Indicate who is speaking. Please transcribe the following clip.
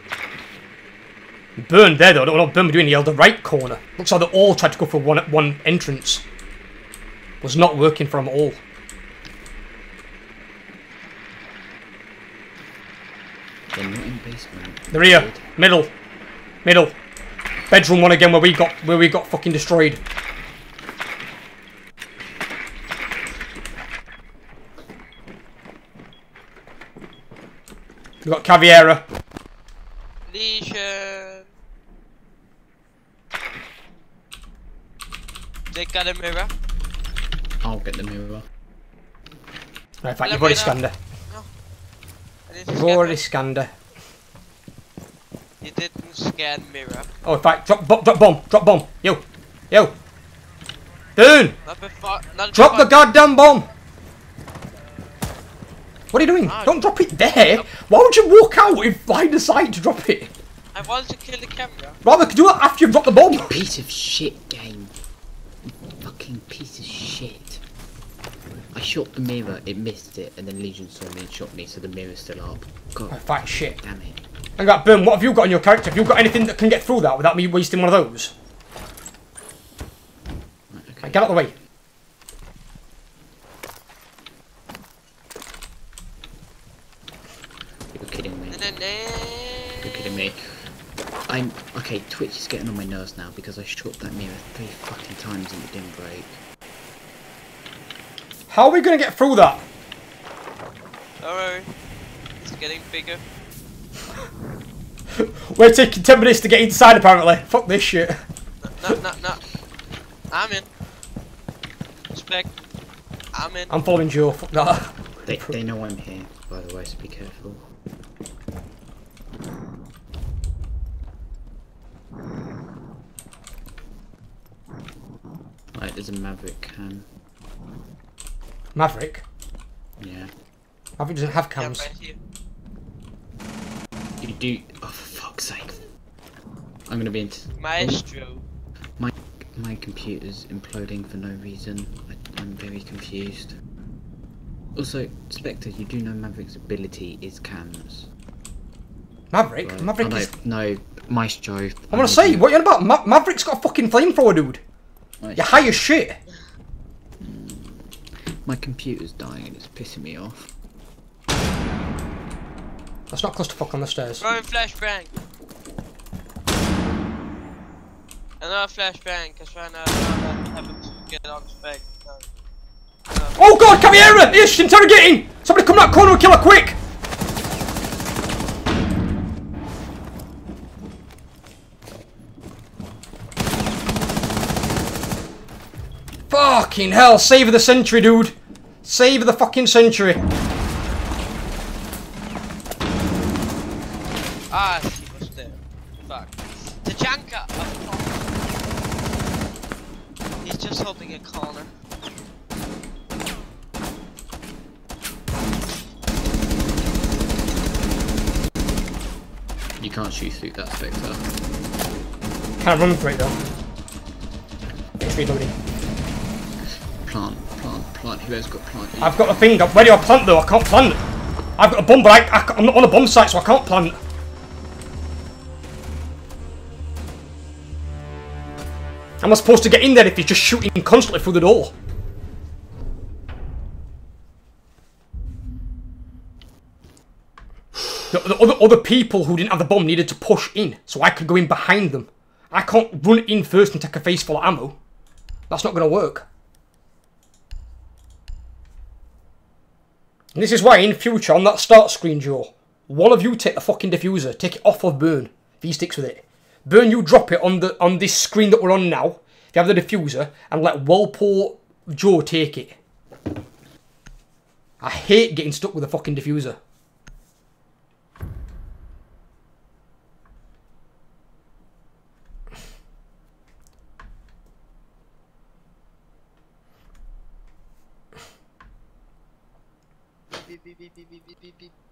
Speaker 1: Burn there though. Not burn between the elder right corner. Looks like they all tried to go for one at one entrance. Was not working for them all.
Speaker 2: They're not in basement.
Speaker 1: They're here. Middle. Middle. Bedroom one again where we got where we got fucking destroyed. We got Caveira.
Speaker 3: Lesion. They got a mirror.
Speaker 2: I'll get the mirror.
Speaker 1: Right, in fact, you've
Speaker 3: Let
Speaker 1: already scanned her.
Speaker 3: I didn't
Speaker 1: You've already
Speaker 3: it.
Speaker 1: scanned her.
Speaker 3: You didn't scan mirror.
Speaker 1: Oh, in fact, drop, bo- drop bomb, drop bomb. Yo, yo. Dune,
Speaker 3: Not before. Not
Speaker 1: drop the goddamn bomb. What are you doing?
Speaker 3: Ah.
Speaker 1: Don't drop it there. Why would you walk out if I decide to drop it?
Speaker 3: I wanted to kill the camera.
Speaker 1: Rather do that after you've dropped the bomb.
Speaker 2: Piece of shit game. You fucking piece of shit. I shot the mirror, it missed it, and then Lesion saw me and shot me, so the mirror's still up. God oh,
Speaker 1: Right, fact shit.
Speaker 2: damn it.
Speaker 1: And that boom. What have you got on your character? Have you got anything that can get through that without me wasting one of those?
Speaker 2: Right, okay.
Speaker 1: Right, get out of the way.
Speaker 2: You're kidding me. You're kidding me. I'm okay. Twitch is getting on my nerves now because I shot that mirror three fucking times and it didn't break.
Speaker 1: How are we gonna get through that?
Speaker 3: Don't. It's getting bigger.
Speaker 1: We're taking 10 minutes to get inside apparently. Fuck this shit.
Speaker 3: No, no, no. I'm in. Respect. I'm in.
Speaker 1: I'm following Joe. Fuck that.
Speaker 2: They they know I'm here, by the way, so be careful. Right, there's a Maverick cam.
Speaker 1: Maverick.
Speaker 2: Yeah.
Speaker 1: Maverick doesn't have cams.
Speaker 3: right here.
Speaker 2: You do. Oh, for fuck's sake. I'm gonna be into.
Speaker 3: Maestro.
Speaker 2: My my computer's imploding for no reason. I, I'm very confused. Also, Spectre, you do know Maverick's ability is cams.
Speaker 1: Maverick?
Speaker 2: Right?
Speaker 1: Maverick
Speaker 2: oh,
Speaker 1: is.
Speaker 2: no, no, Maestro.
Speaker 1: I'm gonna say, what you on about? Ma- Maverick's got a fucking flamethrower, dude. You're high as shit.
Speaker 2: My computer's dying and it's pissing me off.
Speaker 1: That's not clusterfuck on the stairs.
Speaker 3: Throwing flashbang. Another flashbang. Cause right now I to get on. No. No.
Speaker 1: Oh God! Ish! Interrogating! Somebody come that corner and kill her quick! Fucking hell! Save the century, dude. Save the fucking century.
Speaker 3: Ah, she was there. Fuck. Tachanka! Oh, He's just holding a corner.
Speaker 2: You can't shoot through that Spectre.
Speaker 1: Can't run for it though. It's reloading.
Speaker 2: Plant, plant, plant. Who has got plant?
Speaker 1: I've got a thing. Where do I plant though? I can't plant. I've got a bomb, but I, I, I'm not on a bomb site, so I can't plant. Am I supposed to get in there if he's just shooting constantly through the door? The, the other, other people who didn't have the bomb needed to push in, so I could go in behind them. I can't run in first and take a face full of ammo. That's not going to work. And this is why in future on that start screen, Joe, one of you take the fucking defuser, take it off of Burn, if he sticks with it. Burn, you drop it on the on this screen that we're on now, if you have the defuser, and let Walpole Joe take it. I hate getting stuck with a fucking
Speaker 3: defuser.